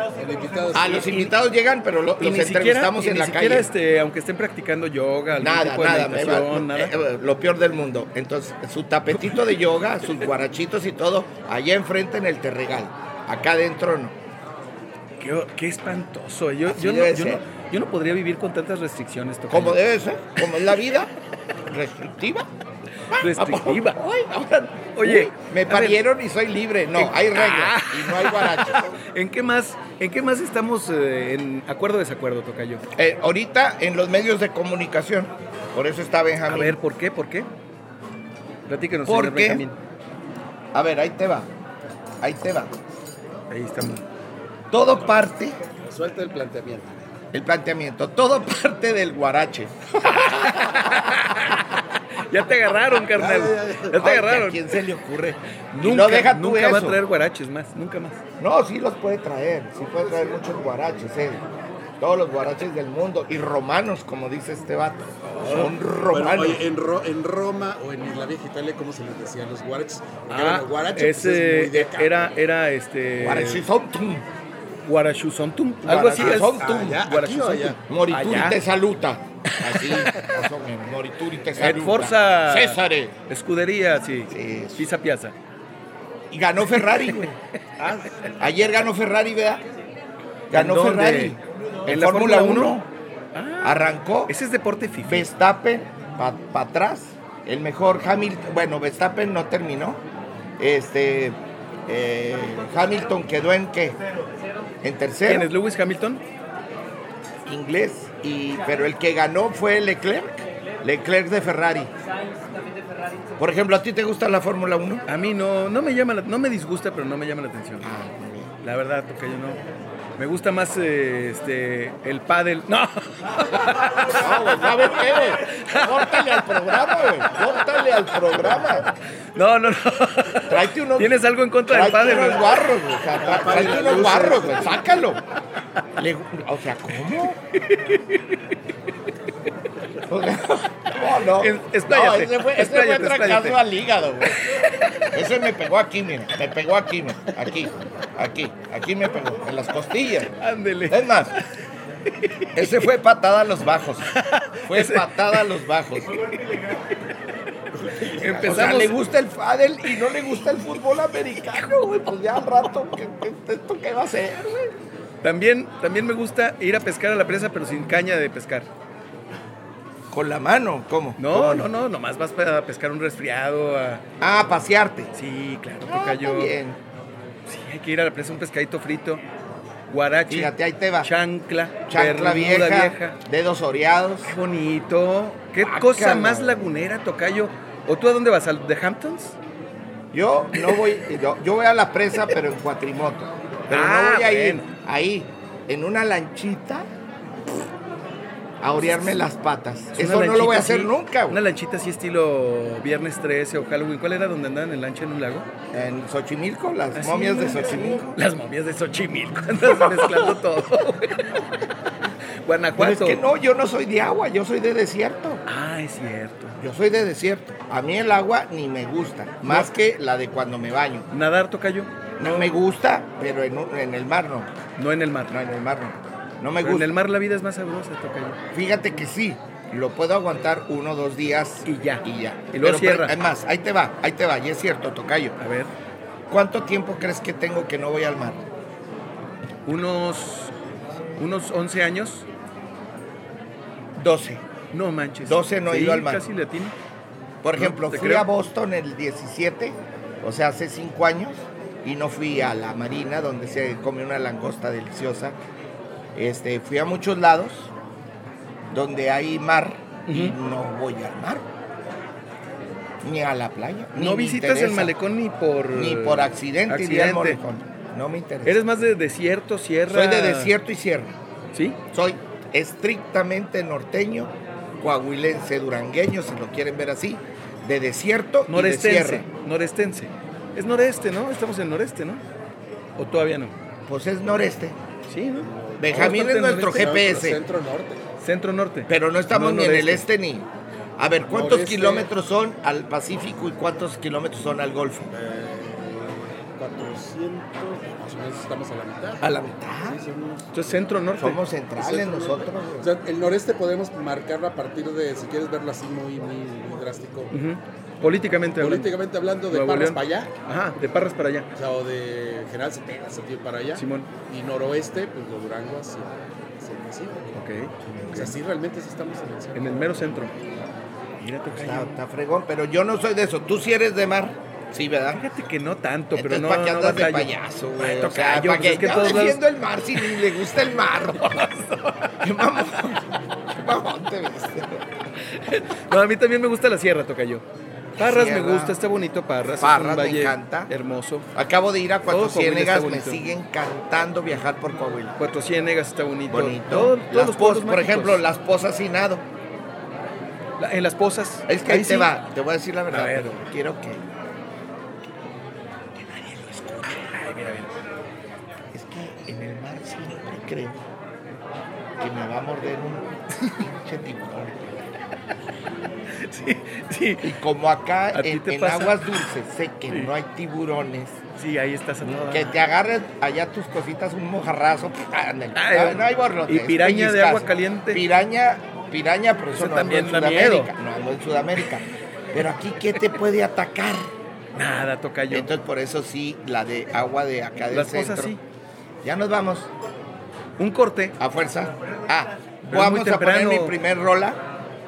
El invitado A sí. Ah, los invitados llegan, pero lo- Y los ni siquiera- entrevistamos y en ni la siquiera, calle. Este, aunque estén practicando yoga, algún Nada, tipo de nada, me va- meditación, nada. eh, eh, lo peor del mundo. Entonces, su tapetito de yoga, sus guarachitos y todo, allá enfrente en el terregal. Acá adentro no. Qué, qué espantoso. eh. Yo, Así yo, no, debe yo, no, ser. yo no podría vivir con tantas restricciones. tocayo. Como debe ser, como es la vida, restrictiva. Restrictiva. Ay, ahora- Oye, uy, me a ver. parieron y soy libre. No, hay reglas Ah. y no hay guaraches. ¿En qué más, en qué más estamos eh, en acuerdo o desacuerdo, tocayo? Eh, ahorita en los medios de comunicación, por eso está A Benjamín. ver, ¿por qué? ¿Por qué? Platíquenos, ¿Por señor qué? Benjamín. a ver, ahí te va. Ahí te va. Ahí estamos. Todo parte Suelta el planteamiento. El planteamiento, todo parte del guarache. Ya te agarraron, carnal. Ya te Ay, agarraron. ¿A quién se le ocurre? Y Nunca, no deja tú nunca va a eso. traer guaraches más, nunca más. No, sí los puede traer, sí puede traer muchos guaraches, eh. Todos los guaraches del mundo y romanos, como dice este vato. Son Bueno, romanos. oye, en, Ro- en Roma o en la vieja Italia, ¿cómo se les decía? Los guaraches. Porque, Ah, bueno, guarache, pues, ese e-, es muy de acá. era, era este. Guaraches son tum, Guarachuzontum. Algo así es. Guarachuzontum. Allá, aquí Guarachuzontum. o allá. Morituri Allá. te saluta. Así, más o menos, Morituri te Et saluta. Forza. Césare. Escudería, sí. Sí. Pisa Piazza. Y ganó Ferrari, güey. Ah, Ayer ganó Ferrari, ¿verdad? Ganó ¿En dónde? Ferrari. ¿En la Fórmula 1? Arrancó. Ese es deporte FIFA. Pues, Verstappen para atrás. El mejor Hamilton. Bueno, Verstappen no terminó. Este. eh, Hamilton quedó en qué? En ¿Quién tercero. es Lewis Hamilton? Inglés. Y, pero el que ganó fue Leclerc. Leclerc de Ferrari. Por ejemplo, ¿a ti te gusta la Fórmula 1? A mí no, no me llama, la- no me disgusta, pero no me llama la atención. Ah, La verdad, porque yo no. Me gusta más eh, este el pádel. No, No, güey, ¿sabes qué, güey? Córtale al programa, güey. Córtale al programa. no, no, no. Tráete unos. ¿Tienes algo en contra del tráete pádel? unos barros, güey. O sea, tra- Tráete unos barros, güey. Sácalo. Le- o sea, ¿cómo? O sea, no, no. Es- expláyate, no, ese fue, ese fue expláyate, trancazo expláyate. al hígado, güey. Ese me pegó aquí, mira. Me pegó aquí, mira. Aquí, aquí, aquí me pegó. En las costillas. Ándele. Es más, ese fue patada a los bajos. Fue Ese- patada a los bajos. O sea, Empezamos. le gusta el pádel y no le gusta el fútbol americano, güey. Pues ya al rato, ¿qué, qué- esto qué va a ser, güey? También, también me gusta ir a pescar a la presa, pero sin caña de pescar. Con la mano, ¿cómo? No, no, no, nomás vas a pescar un resfriado. a- Ah, pasearte. Sí, claro, Ah, tocayo. está bien. Sí, hay que ir a la presa un pescadito frito, guarache, Fíjate, ahí te va. chancla, Chancla bermuda vieja, dedos oreados. Qué bonito. Qué Ah, cosa caray. más lagunera, tocayo. ¿O tú a dónde vas? ¿Al de Hamptons? Yo no voy, yo, yo voy a la presa, pero en cuatrimoto. Pero Ah, no voy a ir bueno. ahí, en una lanchita, a orearme las patas. Es Eso una no lo voy a lanchita hacer así, nunca, Una güey. lanchita así estilo Viernes 13 o Halloween. ¿Cuál era donde andaban en lancha en un lago? En Xochimilco, las Así, momias de ¿no? Xochimilco. Las momias de Xochimilco. Andas mezclando todo. güey. Pero es Guanajuato. que no, yo no soy de agua, yo soy de desierto. Ah, es cierto. Yo soy de desierto. A mí el agua ni me gusta, más que la de cuando me baño. Nadar, tocayo. No me gusta, pero en, un- en el mar no. No en el mar. No, en el mar no. No me Pero en gusta. el mar la vida es más sabrosa, tocayo. Fíjate que sí, lo puedo aguantar uno o dos días. Y ya. Y ya. Y luego cierra. Es más, ahí te va, ahí te va, y es cierto, Tocayo. A ver, ¿Cuánto tiempo crees que tengo que no voy al mar? unos, unos 11 años. 12. No manches. 12 no he Sí, ido al mar. Casi latino. Por No, ejemplo, te fui creo. a Boston el 17, o sea, hace 5 años, y no fui a la marina donde se come una langosta deliciosa. Este, fui a muchos lados donde hay mar y no voy al mar. Ni a la playa. ni No me visitas el interesa. malecón ni por... Ni por accidente, diría el accidente. malecón. No me interesa. Eres más de desierto, sierra. Soy de desierto y sierra. ¿Sí? Soy estrictamente norteño, coahuilense, durangueño, si lo quieren ver así, de desierto y de Norestense. sierra. Norestense. Es noreste, ¿no? Estamos en noreste, ¿no? ¿O todavía no? Pues es noreste. Sí, ¿no? Benjamín Ahora es parte nuestro noreste, GPS, Centro norte. Centro norte. pero no estamos No, ni en el noreste. este ni. A ver, ¿cuántos Noreste. kilómetros son al Pacífico y cuántos kilómetros son al Golfo? Eh, 400. Más o menos estamos a la mitad. A la mitad. Sí, son unos- Entonces, centro norte. Somos centrales Centro nosotros. O güey. sea, el noreste podemos marcarlo a partir de, si quieres verlo así muy, muy, muy drástico. Ujú. Políticamente hablando. Políticamente hablando, de Nuevo Parras León. para allá, Ajá, de Parras para allá. o sea, o de General Cepeda, Satío para allá. Simón. Y noroeste, pues de Durango hacia, hacia el Pacífico. Ok. O sea, sí, realmente sí estamos en el centro. En el mero centro. Mira, Está, tocayo. está fregón, pero yo no soy de eso. Tú sí eres de mar. Sí, ¿verdad? Fíjate que no tanto, pero Entonces, no. ¿para qué no andas de batallo. payaso, Ay, güey? O sea, tocayo, ¿para pues qué? es que Ya todos lados- defiendo el mar si ni le gusta el mar. Qué mamón. Qué mamón te ves. No, a mí también me gusta la sierra, tocayo. Parras Sierra. me gusta, está bonito Parras. es Parras un me valle encanta. Hermoso. Acabo de ir a Cuatro Todo Coahuila Ciénegas, está me bonito. sigue encantando viajar por Coahuila. Cuatro Ciénegas está bonito. Bonito. Todo- todos Las los Pos- pueblos por mágicos. ejemplo, las posas sin nado. La- en las pozas. Es que ahí, te sí. va, te voy a decir la verdad. A ver. pero Quiero que. Ay, mira, mira. Es que en el mar siempre creo que me va a morder un pinche tiburón. Sí, sí. Y como acá ¿A ti en, te en pasa? aguas dulces sé que Sí. no hay tiburones. Sí, ahí estás. a toda- Que te agarres allá tus cositas, un mojarrazo. pues, ándale, Ay, no, no hay borlote. y piraña de agua caliente. Piraña, piraña, pero Eso eso no también ando en da Sudamérica. miedo. No ando en Sudamérica. Pero aquí, ¿qué te puede atacar? Nada, tocayo. Entonces, por eso sí, la de agua de acá del las centro. pozas sí. Ya nos vamos, Un corte. a fuerza. Ah, Pero es muy vamos a poner mi temprano. primer rola.